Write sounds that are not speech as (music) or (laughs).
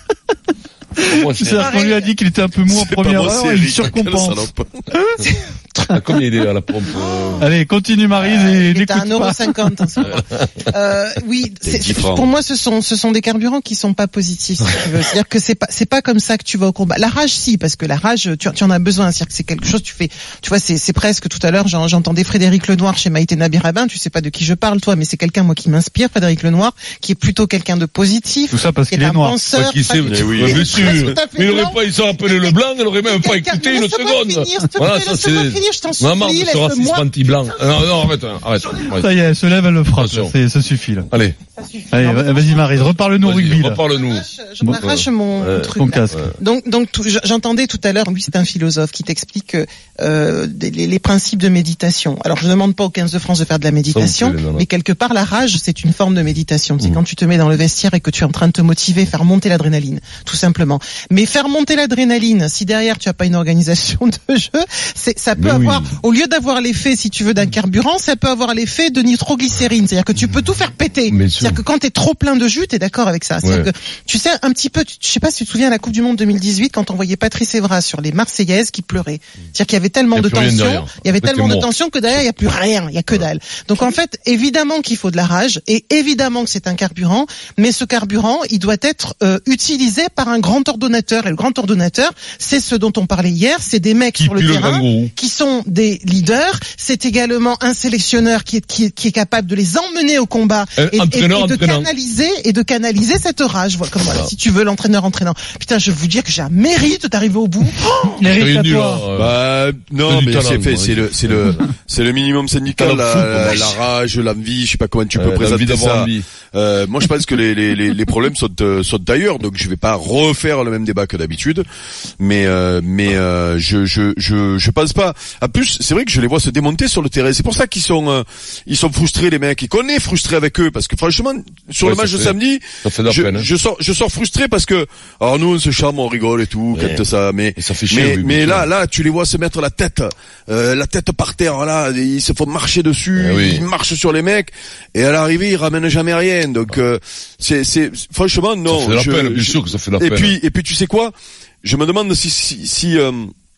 Moi, C'est c'est- à ce qu'on lui a dit qu'il était un peu mou en C'est pas première moi, heure, c'est Eric, il quel surcompense. salope. (laughs) À combien il est à la pompe euh, Allez, continue Marise et Il est à n'écoute pas. 1,50€ en hein, ce moment. Euh, oui, c'est- différent. pour moi, ce sont, ce sont des carburants qui sont pas positifs, si tu (laughs) veux. C'est-à-dire que c'est pas, c'est pas comme ça que tu vas au combat. La rage, si, parce que la rage, tu, tu en as besoin. C'est-à-dire que c'est quelque chose, tu fais, tu vois, c'est, c'est presque tout à l'heure, j'en- j'entendais Frédéric Lenoir chez Maïté Nabirabin. Tu sais pas de qui je parle, toi, mais c'est quelqu'un, moi, qui m'inspire, Frédéric Lenoir, qui est plutôt quelqu'un de positif. Tout ça parce qui qu'il est un noir. penseur, qui sait, pas- mais oui, bien sûr. Est-ce que t'as fait Mais il blanc aurait pas, il s'en rappelé le blanc, il aurait même pas Quelqu'un- écouté une Laisse-moi seconde. finir, s'il te Voilà, plaît, ça laisse-moi c'est. finir, je t'en On a marre de supplie, ce racisme laisse-moi. anti-blanc. Non, non, arrête, hein, arrête. Ouais. Ça y est, elle se lève, elle le frappe. Attention. C'est- Ça suffit là. Allez, Ça suffit. Allez, Non, va- vas-y Marise, reparle-nous au rugby vas-y, là. reparle-nous. Je m'arrache mon Ouais. truc. Ton là. casque. Donc, donc tout- j- j'entendais tout à l'heure, oui, c'est un philosophe qui t'explique que, euh, des- les, les principes de méditation. Alors, je ne demande pas aux 15 de France de faire de la méditation, vous pouvez, non, non. mais quelque part, la rage, c'est une forme de méditation. Mm. C'est quand tu te mets dans le vestiaire et que tu es en train de te motiver, faire monter l'adrénaline, tout simplement. Mais faire monter l'adrénaline, si derrière tu as pas une organisation (laughs) de jeu, c'est ça peut Mais oui. avoir, au lieu d'avoir l'effet, si tu veux, d'un carburant, ça peut avoir l'effet de nitroglycérine. C'est-à-dire que tu peux tout faire péter. Mais sûr. C'est-à-dire que quand t'es trop plein de jus, t'es d'accord avec ça. C'est-à-dire Ouais. que, tu sais, un petit peu, tu- je sais pas si tu te souviens à la Coupe du Monde 2018 quand on voyait Patrice Evra sur les Marseillaises qui pleuraient. C'est-à-dire qu'il y avait tellement Il y a de plus rien derrière. tension, il y avait Après, tellement t'es de mort. tension que derrière il y a plus rien, il y a que dalle. Donc en fait, évidemment qu'il faut de la rage et évidemment que c'est un carburant, mais ce carburant, il doit être euh, utilisé par un grand ordonnateur et le grand ordonnateur, c'est ce dont on parlait hier, c'est des mecs Qui sur le pue le terrain kangourou. qui sont des leaders, c'est également un sélectionneur qui est, qui, est- qui est capable de les emmener au combat Euh, et, et- entraîneur, et de entraîneur. canaliser et de canaliser cette rage. Voilà, comme voilà, Voilà. si tu veux l'entraîneur entraînant. Putain, je vais vous dire que j'ai un mérite d'arriver au bout. Oh T'es Eric, à nul, toi. hein, euh, Bah non du mais talent, c'est fait, moi, c'est le c'est le c'est le minimum syndical, Talent fou, la, quoi. la rage, l'envie, je sais pas comment tu peux euh, l'envie présenter d'avoir ça. envie. Euh, moi je pense que les les les, les problèmes sautent euh, sautent d'ailleurs, donc je vais pas refaire le même débat que d'habitude, mais euh, mais euh, je je je je pense pas. En plus c'est vrai que je les vois se démonter sur le terrain, c'est pour ça qu'ils sont euh, ils sont frustrés les mecs et qu'on est frustrés avec eux parce que franchement sur Ouais, le match ça de fait- samedi Ça fait de la je, peine. hein. je sors, je sors frustré parce que, alors nous on se charme, on rigole et tout, Ouais. capte ça, mais Et ça fait chier, mais, oui, mais bien là, sûr. là, tu les vois se mettre la tête, euh, la tête par terre, là, ils se font marcher dessus, Eh oui. ils marchent sur les mecs, et à l'arrivée ils ramènent jamais rien, donc euh, c'est, c'est, franchement non. Ça fait de la je- peine, bien je- sûr que ça fait de la et peine. puis, et puis tu sais quoi Je me demande si, si, si, euh,